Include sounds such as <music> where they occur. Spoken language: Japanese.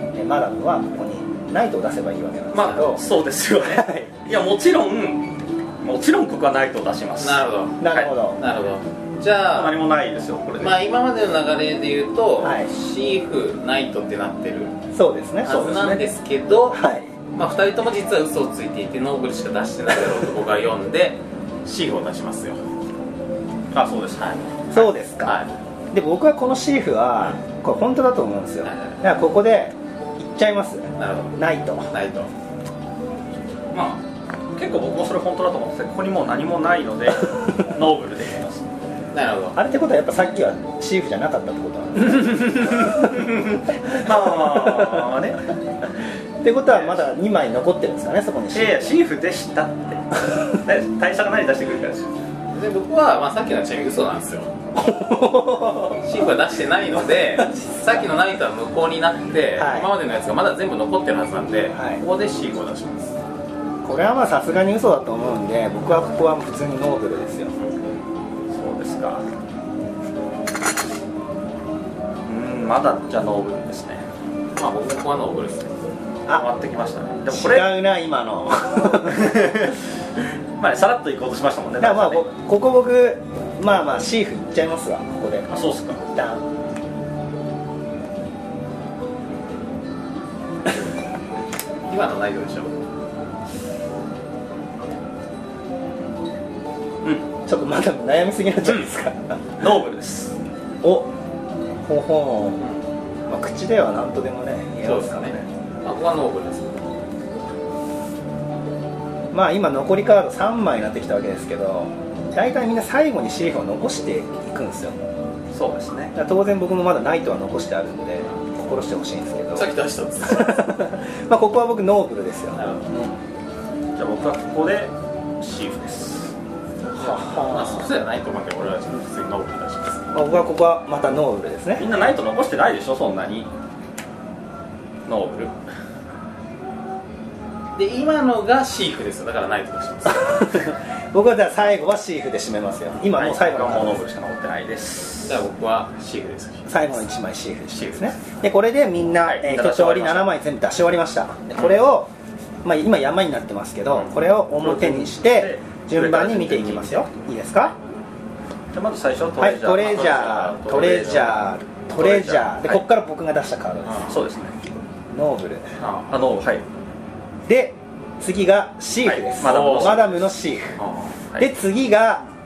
えマダムはここにナイトを出せばいいわけなんですけまどあ、そうですよねはいいやもちろんもちろんここはナイトを出しますなるほなるほど、どなるほどじゃあ何もないですよこれで、まあ今までの流れで言うと、はいシーフナイトってなってるそうですねはずそうなねんですけどはいまあ、2人とも実は嘘をついていてノーブルしか出してないだろうと僕は読んでシーフを出しますよあそうですはいそうですか、はで僕はこのシーフはこれ本当だと思うんですよはだいはいからここで行っちゃいますいなるほナイトどないとまあ結構僕もそれ本当だと思っててここにもう何もないのでノーブルでいきますなるほあれってことはやっぱさっきはシーフじゃなかったってことなんですまあまあまあまあまあねねってことはまだ2枚残ってるんですかねそこにいやいやシーフでしたって <laughs> ね大佐が何出してくるからですよどで僕は、まあ、さっきのはちなみに嘘なんですよシーフは出してないのでさっきのナイトは無効になって、はい今までのやつがまだ全部残ってるはずなんで、はいここでシーフを出しますこれはまあさすがに嘘だと思うんで僕はここは普通にノーブルですよそうですかうんまだじゃあノーブルですねまあ僕もここはノーブルですね回あってきましたねでもこれ違うな <laughs> 今のまあねさらっと行こうとしましたもんねだからまあ大佐こねここ僕まあまあシーフいっちゃいますわここであそうっすか一旦今のナイトでしょうんちょっとまだ悩みすぎなんじゃないですか、ノーブルですおほほん、まあ、口では何とでもね言えそうまですすかからねねまあここはノーブルですまあ今残りカード3枚になってきたわけですけど大体みんな最後にシーフを残していくんですよだそうですねから当然僕もまだナイトは残してあるんで心してほしいんですけどさっき出したんです <laughs> まあここは僕ノーブルですよなはるほどじゃあ僕はここでシーフですまあ、そうはじゃないと思うけど、俺は普通にノーブル出します。まあ僕はここはまたノーブルですみね <laughs> んなナイト残してないでしょそんなにノーブルで、今のがシーフですよ。だからないと出します。僕はじゃあ最後はシーフで締めますよ今もう最後のはカいーノドーでブすルしか残ってないですじゃあ僕はシーフですよ。最後の1枚シーフでシーすフねででこれでみんな、はいみえーんな一出し通終わりりました7枚全部出し終わりましたでこれを、まあ、今山になってますけど、これを表にしてうん順番に見ていきますよいいですかじゃあまず最初はトはいレジャー、トレジャートレジャートレジャーではいここから僕が出したカードです、そうですねノーブルああノーブルはいで次がシーフです、はいマダムのシーフマダムのシーフ、はいで次が